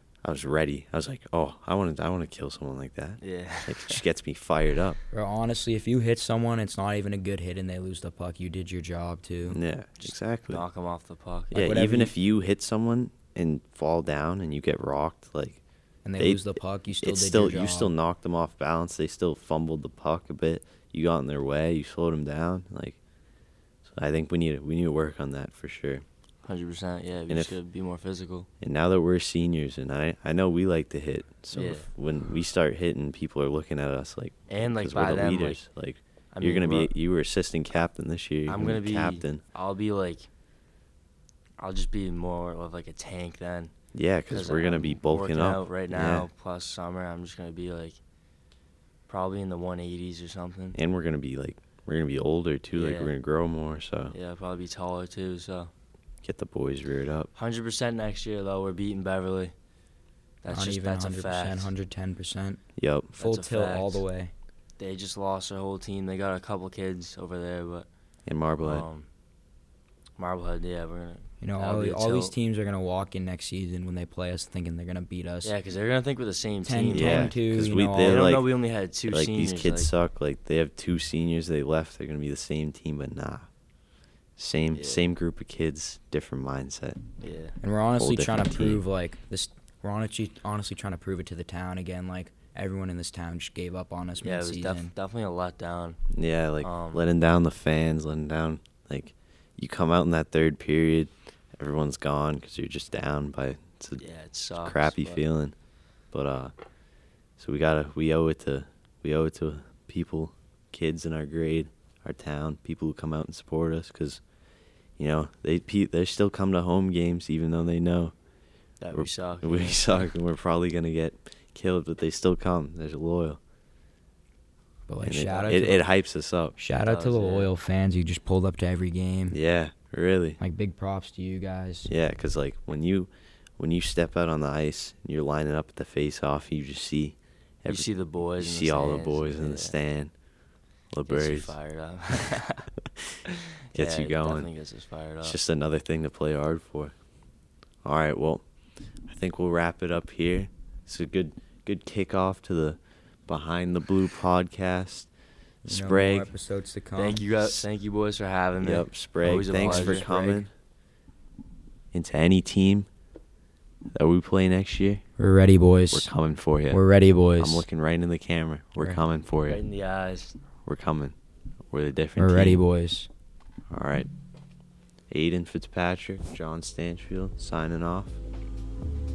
I was ready. I was like, oh, I want to I want to kill someone like that. Yeah. Like it just gets me fired up. Bro, honestly, if you hit someone, it's not even a good hit, and they lose the puck. You did your job too. Yeah, Just exactly. Knock him off the puck. yeah, whatever even you- if you hit someone and fall down and you get rocked, like And they, They- lose the puck. You still it's did still your job. you still knocked them off balance. They still fumbled the puck a bit. You got in their way. You slowed them down. Like, so I think we need to- we need to work on that for sure. Hundred percent. Yeah. We And just if- gotta be more physical. And now that we're seniors, and I, I know we like to hit. So Yeah. if, when we start hitting, people are looking at us like, And, like, 'cause we're by the then, like, leaders. Like, I you're mean, gonna we're- be, you were assistant captain this year. You're I'm gonna be captain. I'll be like. I'll just be more of like a tank then. Yeah, because we're gonna be I'm bulking working up out right Yeah. now. Plus summer, I'm just gonna be like probably in the 180s or something. and we're gonna be like, we're gonna be older too. Like Yeah. we're gonna grow more. So Yeah, I'll probably be taller too. So get the boys reared up. 100% next year though, we're beating Beverly. That's not just even that's 100%, a fact. 110%. Yep. Full a tilt all fact. the way. They just lost their whole team. They got a couple kids over there, but And Marblehead. um, Marblehead, yeah, we're gonna You know, That'll all, be the- a all these tilt. teams are going to walk in next season when they play us thinking they're going to beat us. yeah, because they're gonna think we're the same 10, team. yeah, 10 too, because you we know, They they all- don't like know we only had two like seniors. these kids like, suck. Like they have two seniors they left. They're gonna be the same team, but nah. Same Yeah. same group of kids, different mindset. Yeah, And we're honestly trying to different team. prove like this. We're honestly honestly trying to prove it to the town again. Like everyone in this town just gave up on us yeah, it was mid-season. def- definitely a letdown. Yeah, like Um, letting down the fans, letting down like you come out in that third period, everyone's gone because you're just down by it's a Yeah, it sucks. crappy but- feeling. But uh, so we gotta we owe it to we owe it to people, kids in our grade, our town, people who come out and support us because you know they pe- they still come to home games even though they know That we're- we suck. we yeah. suck and we're probably gonna get killed, but they still come. They're loyal. But like And shout it, out it, to it hypes us up. shout out to does, the yeah. loyal fans who just pulled up to every Mm. game. Yeah, really. Like big props to you guys. Yeah, because like when you when you step out on the ice and you're lining up at the face off, you just see You see the boys. you in see all the stands, boys in yeah. the stand, the Gets you birds. fired up. Gets Yeah, you it going. Definitely gets us fired up. It's just another thing to play hard for. All right, well, I think we'll wrap it up here. It's a good good kickoff to the Behind the Blue podcast. You know, more Sprague, episodes to come. thank you guys. Thank you boys for having me. Yep, Sprague. Always a Thanks for pleasure. coming. And to any team that we play next year, We're ready, boys. we're coming for you. We're ready, boys. I'm looking right in the camera. We're Right. coming for Right in you. the eyes. We're coming. We're the different. We're ready, team. boys. All right. Aiden Fitzpatrick, John Stanchfield, signing off.